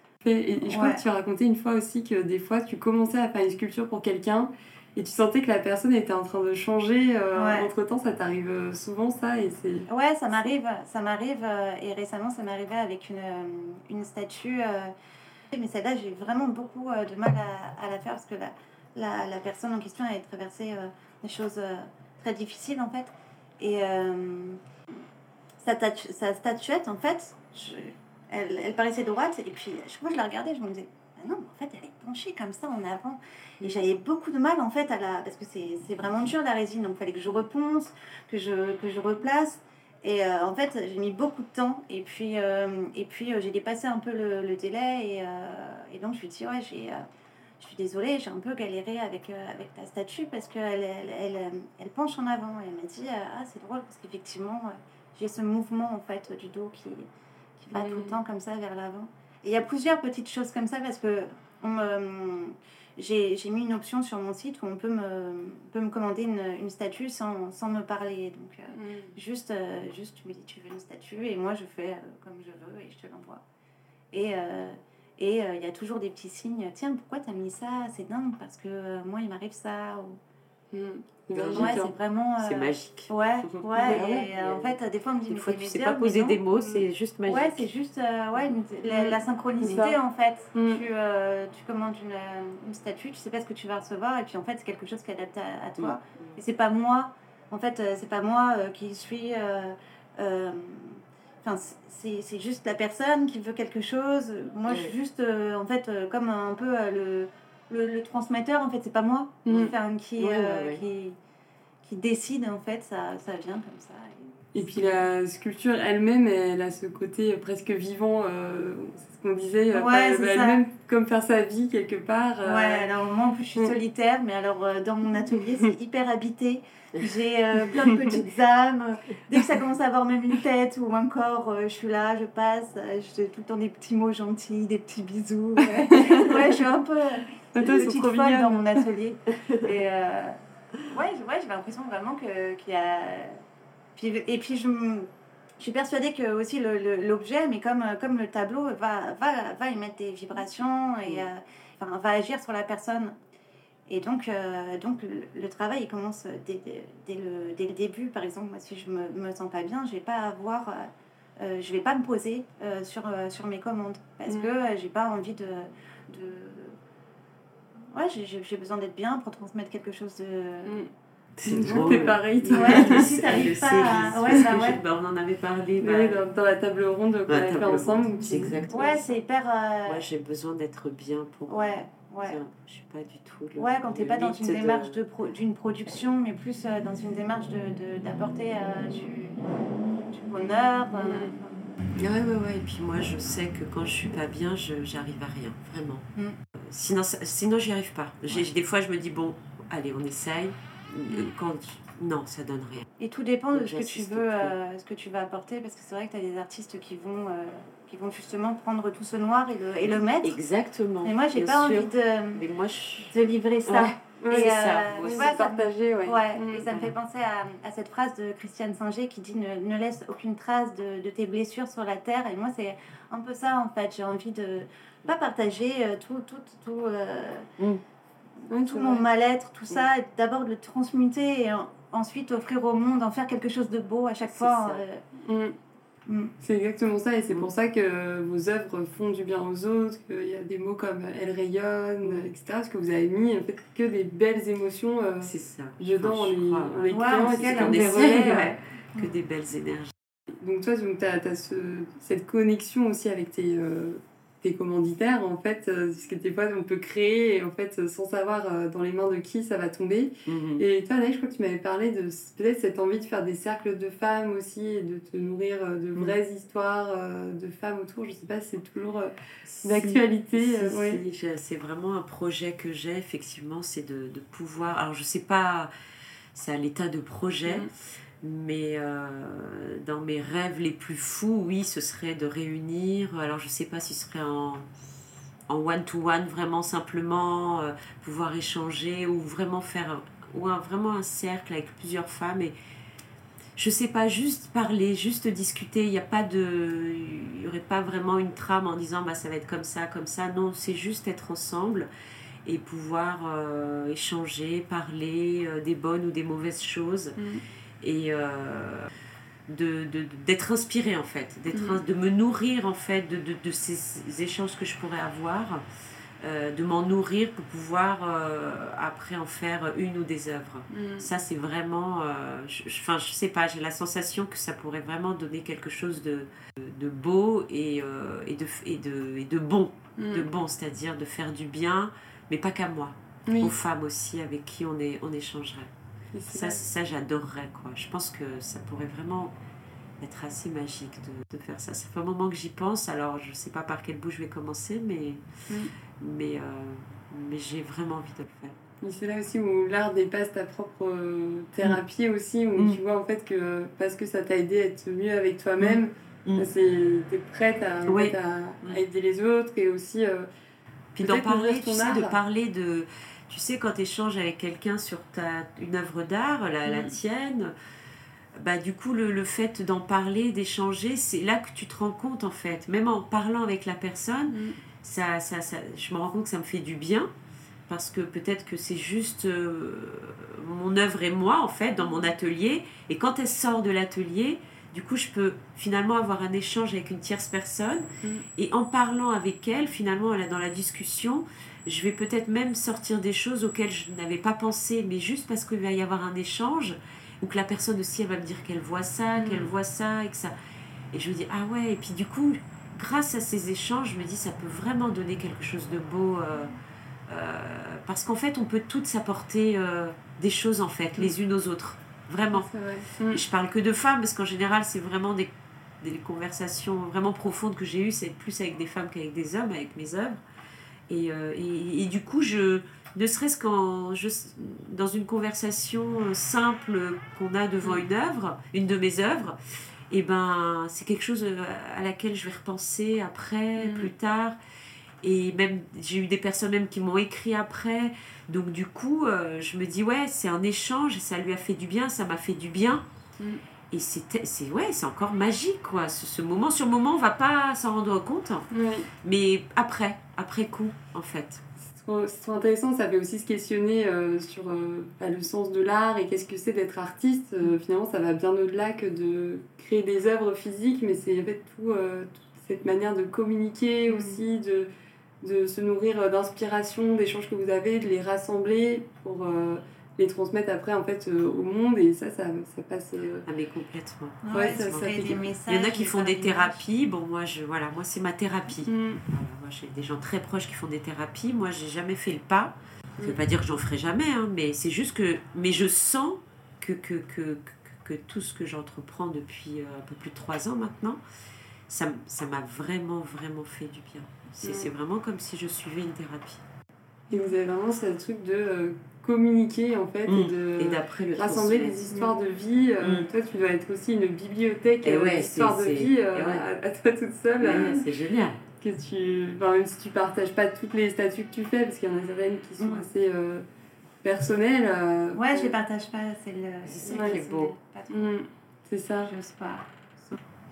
Et, je crois que tu as raconté une fois aussi que des fois tu commençais à faire une sculpture pour quelqu'un et tu sentais que la personne était en train de changer euh, entre temps ça t'arrive euh, souvent ça et c'est ouais ça m'arrive ça m'arrive euh, et récemment ça arrivé avec une, une statue mais celle-là j'ai vraiment beaucoup de mal à, à, la faire parce que la, la, la personne en question avait traversé des choses euh, très difficiles en fait. Et euh, sa, sa, statuette, en fait, elle, elle, paraissait droite. Et puis, chaque fois que je la regardais, je me disais, non, en fait, elle est penchée comme ça en avant. Et j'avais beaucoup de mal, en fait, à la... parce que c'est vraiment dur la résine. Donc, il fallait que je reponce, que je, que je replace. Et euh, en fait, j'ai mis beaucoup de temps. Et puis, et puis j'ai dépassé un peu le, le délai. Et, et, donc, je suis dit, ouais, j'ai je suis désolée, j'ai un peu galéré avec, euh, avec ta statue parce qu'elle elle, elle, elle, penche en avant. Et elle m'a dit, euh, ah c'est drôle parce qu'effectivement, euh, j'ai ce mouvement en fait du dos qui, qui va tout le temps comme ça vers l'avant. Et il y a plusieurs petites choses comme ça parce que j'ai mis une option sur mon site où on peut me, peut me commander une, une statue sans, sans, me parler. Donc, mm. juste, juste, tu me dis, tu veux une statue et moi je fais comme je veux et je te l'envoie. Et et euh, il y a toujours des petits signes. Tiens, pourquoi t'as mis ça? C'est dingue parce que euh, moi, il m'arrive ça. Ou... Mmh. Ouais, c'est hein. vraiment. C'est euh, magique. Ouais, ouais. et, en fait, des fois, on me dit. Des fois, tu sais pas poser des mots, c'est juste magique. Ouais, c'est juste ouais, la, synchronicité, en fait. Mmh. Tu, tu commandes une, une, statue, tu sais pas ce que tu vas recevoir, et puis en fait, c'est quelque chose qui est adapté à, toi. Mmh. Et c'est pas moi, en fait, c'est pas moi qui suis. Enfin, c'est juste la personne qui veut quelque chose. Moi, je suis juste, euh, en fait, euh, comme un peu euh, le, le, transmetteur, en fait, c'est pas moi mm. qui, qui, qui, décide, en fait, ça, ça vient comme ça. Et puis la sculpture elle-même, elle a ce côté presque vivant, c'est ce qu'on disait, elle-même comme faire sa vie quelque part. Ouais, alors moi en plus je suis mm. solitaire, mais alors dans mon atelier c'est hyper habité. J'ai euh, plein de petites âmes. Dès que ça commence à avoir même une tête ou un corps, euh, je suis là, je passe. Euh, je tout le temps des petits mots gentils, des petits bisous. Ouais, je suis un peu une petite folle dans mon atelier. Et ouais, ouais j'ai l'impression vraiment qu'il y a... et puis je, je suis persuadée que aussi l'objet, mais comme, comme le tableau, va, va, va émettre des vibrations et enfin, va agir sur la personne. Et donc, euh, donc le, travail il commence dès, dès, le, dès, le, début. Par exemple, moi, si je me, me sens pas bien, je vais pas avoir, euh, euh, je vais pas me poser sur, sur mes commandes parce mm. que j'ai pas envie de, de... ouais, j'ai besoin d'être bien pour transmettre quelque chose de, mm. C'est drôle. pareil, toi. Ouais, si t'arrives pas à... Ouais, bah ouais. Bah, on en avait parlé. Bah... dans, la table ronde qu'on avait fait ensemble. C'est exactement Ouais, c'est hyper... Euh... Ouais, j'ai besoin d'être bien pour... Ouais, ouais. Je suis pas du tout... Le, ouais, quand t'es pas dans une démarche d'une de pro... production, mais plus euh, dans une démarche d'apporter de, de, euh, du, du, bonheur... Ouais, ouais, ouais. Et puis moi, je sais que quand je suis pas bien, je j'arrive à rien, vraiment. Mm. Sinon, sinon j'y arrive pas. Des fois, je me dis, bon, allez, on essaye. Mm. Quand... Non, ça donne rien. Et tout dépend de ce que tu veux, euh, ce que tu vas apporter, parce que c'est vrai que tu as des artistes qui vont, euh, qui vont justement prendre tout ce noir et le, et le mettre. Exactement. Et moi, j'ai pas envie de, moi, je... de livrer ça. Oui, c'est ça. Euh, partager, ouais. ouais. Mm, et ça me fait penser à, à cette phrase de Christiane Singer qui dit ne, ne laisse aucune trace de, de, tes blessures sur la terre. Et moi, c'est un peu ça, en fait. J'ai envie de pas partager tout, tout, tout. Mm tout mon mal-être, tout ça, d'abord de le transmuter et ensuite offrir au monde, en faire quelque chose de beau à chaque fois. Euh, mm. Mm. C'est exactement ça, et c'est pour ça que vos œuvres font du bien aux autres, qu'il y a des mots comme Elle rayonne, etc. Parce que vous avez mis en fait que des belles émotions euh, c'est ça. dedans en les, créant, des relais, que des belles énergies. Donc toi, tu as, ce, cette connexion aussi avec tes, euh, tes commanditaires en fait euh, parce que des fois on peut créer et en fait sans savoir euh, dans les mains de qui ça va tomber mhm. et toi Anaïs je crois que tu m'avais parlé de peut-être cette envie de faire des cercles de femmes aussi et de te nourrir euh, de mhm. vraies histoires de femmes autour je sais pas si c'est toujours d'actualité c'est vraiment un projet que j'ai effectivement c'est de, de, pouvoir alors je sais pas c'est à l'état de projet mhm. Mais euh, dans mes rêves les plus fous, oui, ce serait de réunir. Alors, je ne sais pas si ce serait en one-to-one, vraiment simplement euh, pouvoir échanger ou vraiment faire ou un, vraiment un cercle avec plusieurs femmes et je sais pas juste parler juste discuter il n'y a pas de il y aurait pas vraiment une trame en disant bah ça va être comme ça comme ça non c'est juste être ensemble et pouvoir euh, échanger parler des bonnes ou des mauvaises choses mm et euh, de, d'être inspiré en fait, d'être, mm. de me nourrir en fait de, de, de, ces échanges que je pourrais avoir, euh, de m'en nourrir pour pouvoir euh, après en faire une ou des œuvres. Mm. Ça c'est vraiment, enfin je, je, sais pas, j'ai la sensation que ça pourrait vraiment donner quelque chose de, de beau et, et, de, et, de, et de bon, mm. de bon, c'est-à-dire de faire du bien, mais pas qu'à moi, aux femmes aussi avec qui on, est, on échangerait. Ça, ça j'adorerais, quoi. Je pense que ça pourrait vraiment être assez magique de, de faire ça. Ça fait un moment que j'y pense, alors je ne sais pas par quel bout je vais commencer, mais, mm. mais, euh, mais j'ai vraiment envie de le faire. Mais c'est là aussi où l'art dépasse ta propre euh, thérapie aussi, où mm. tu vois en fait que parce que ça t'a aidé à être mieux avec toi-même, mm. bah, tu es prête à, à, aider les autres et aussi. Euh, Puis d'en parler, tu sais, de parler de tu sais, quand tu échanges avec quelqu'un sur ta, une œuvre d'art, la, la mm. tienne, bah, du coup, le, le fait d'en parler, d'échanger, c'est là que tu te rends compte, en fait. Même en parlant avec la personne, mm. ça, ça, ça, je me rends compte que ça me fait du bien. Parce que peut-être que c'est juste euh, mon œuvre et moi, en fait, dans mon atelier. Et quand elle sort de l'atelier, du coup, je peux finalement avoir un échange avec une tierce personne. Mm. Et en parlant avec elle, finalement, dans la discussion, je vais peut-être même sortir des choses auxquelles je n'avais pas pensé, mais juste parce qu'il va y avoir un échange, ou que la personne aussi, elle va me dire qu'elle voit ça, mm. qu'elle voit ça, et que ça... Et je me dis, ah ouais, et puis du coup, grâce à ces échanges, je me dis, ça peut vraiment donner quelque chose de beau, euh, euh, parce qu'en fait, on peut toutes s'apporter euh, des choses, en fait, les mm. unes aux autres, vraiment. Mm. Je parle que de femmes, parce qu'en général, c'est vraiment des, des conversations vraiment profondes que j'ai eues, c'est plus avec des femmes qu'avec des hommes, avec mes œuvres. Euh, et, et, du coup, je, ne serait-ce qu'en dans une conversation simple qu'on a devant une œuvre, une de mes œuvres, et eh ben c'est quelque chose euh, à laquelle je vais repenser après, mm. plus tard. Et même j'ai eu des personnes même qui m'ont écrit après. Donc du coup, euh, je me dis ouais, c'est un échange, ça lui a fait du bien, ça m'a fait du bien. Mm. Et c'est ouais, c'est encore magique quoi. Ce, moment sur le moment, on va pas s'en rendre compte. Mais après, après coup, en fait. C'est trop, intéressant, ça fait aussi se questionner euh, sur euh, bah, le sens de l'art et qu'est-ce que c'est d'être artiste. Euh, finalement, ça va bien au-delà que de créer des œuvres physiques, mais c'est en fait tout, toute cette manière de communiquer mm. aussi, de, de se nourrir d'inspiration, d'échanges que vous avez, de les rassembler pour les transmettre après en fait au monde et ça ça, ça passe ah mais complètement. Ouais, ça, ça des messages, il y en a qui font des thérapies. Bon moi je voilà moi c'est ma thérapie. Mm. moi j'ai des gens très proches qui font des thérapies. Moi j'ai jamais fait le pas. Ça veut mm. pas dire que j'en ferai jamais hein, mais c'est juste que mais je sens que que, que, que tout ce que j'entreprends depuis un peu plus de trois ans maintenant ça m'a vraiment vraiment fait du bien. Mm. c'est vraiment comme si je suivais une thérapie. Et vous avez vraiment ce truc de communiquer en fait et mm. de le rassembler des histoires de vie. Euh, mm. Toi, tu dois être aussi une bibliothèque euh, d'histoires de vie euh, à, toi toute seule. c'est génial. Que tu, enfin, même si tu partages pas toutes les statuts que tu fais, parce qu'il y en a certaines qui sont mm. assez personnelles. ouais, je les partage pas. C'est le. C'est ça qui est beau. C'est ça. J'ose pas